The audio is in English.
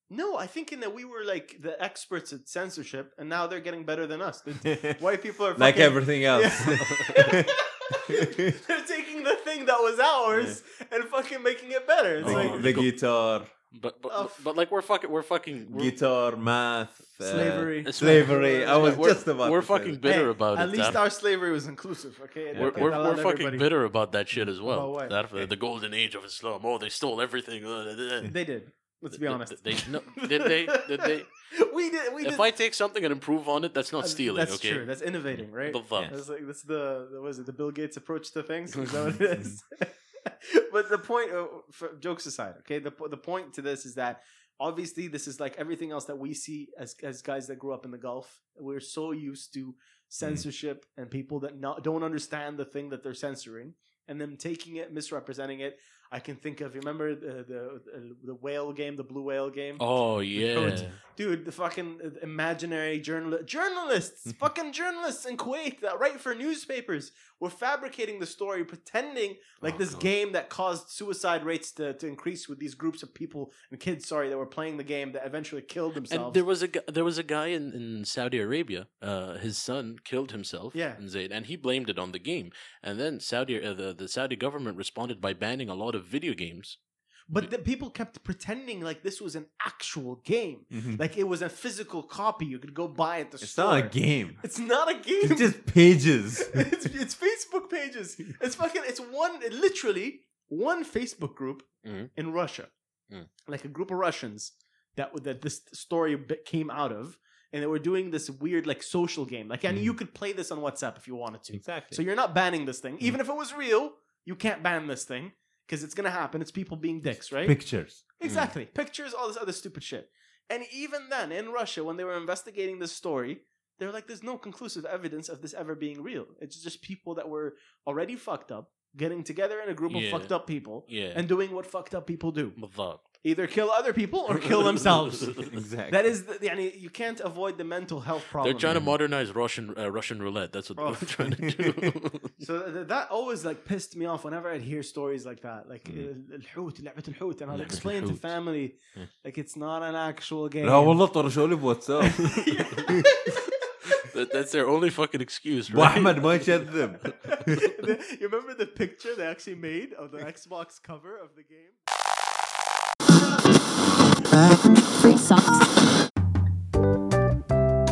No, I think in that we were like the experts at censorship, and now they're getting better than us. They're- White people are like fucking- everything else. Yeah. they're taking the thing that was ours and fucking making it better. It's the, like Oh. the guitar, But but, Oh, but, like we're fucking we're fucking we're, guitar, math, uh, slavery. it's- slavery. I was we're- just about. we're to say fucking that. bitter Hey, about At it. least Daf. our slavery was inclusive. Okay, It we're fucking we're, allowed we're fucking everybody- bitter about that shit as well. About what? Daf, the- the golden age of Islam. Oh, they stole everything. Let's They did. Let's be honest. They, no, did they? Did they? we did. We If did. I take something and improve on it, that's not Uh, stealing. That's okay. true. That's innovating, right? The fuck. That's like that's the what is it? The Bill Gates approach to things. Is that what it is? but the point, uh, for, jokes aside, okay. The po- the point to this is that obviously this is like everything else that we see as as guys that grew up in the Gulf. We're so used to Mm-hmm. censorship and people that not, don't understand the thing that they're censoring and them taking it, misrepresenting it. I can think of remember the the, the whale game, the blue whale game Oh yeah. Codes. dude the fucking uh, imaginary journal journalists fucking journalists in kuwait that write for newspapers were fabricating the story pretending like Oh, this God. game that caused suicide rates to, to increase with these groups of people and kids sorry that were playing the game that eventually killed And themselves there was a gu- there was a guy in, in Saudi Arabia. Uh, his son killed himself. Yeah. in Zayd, and he blamed it on the game. And then Saudi uh, the the Saudi government responded by banning a lot of video games. but the people kept pretending like this was an actual game Mhm. like it was a physical copy you could go buy at the It's store not a game. it's not a game It's just pages. it's, it's Facebook pages. It's fucking. It's one literally one Facebook group Mhm. in Russia, Mm. like a group of Russians that that this story bit came out of, and they were doing this weird like social game. Like, and Mm. you could play this on WhatsApp if you wanted to. exactly. So you're not banning this thing, even if it was real. You can't ban this thing because it's gonna happen. It's people being dicks, right? pictures. Hmm. Exactly. Pictures, all this other stupid shit. And even then, in Russia, when they were investigating this story, they're like, there's no conclusive evidence of this ever being real. It's just people that were already fucked up, getting together in a group Yeah. of fucked up people yeah Hmm. and doing what fucked up people do بالضبط. either kill other people or kill themselves. exactly. that is, the, yani, you can't avoid the mental health problem. They're trying to Yeah. modernize Russian uh, Russian roulette. That's what Oh. they're trying to do. So th- that always like pissed me off whenever I'd hear stories like that, like Hmm. uh, Mm. الحوت لعبة الحوت, and I'd لعبة explain to الحوت. family Yeah. like it's not an actual game. لا والله طرشوا لي بواتساب That- that's their only fucking excuse, ابو right? احمد ما يكذب The- you remember the picture they actually made of the Xbox cover of the game? free socks.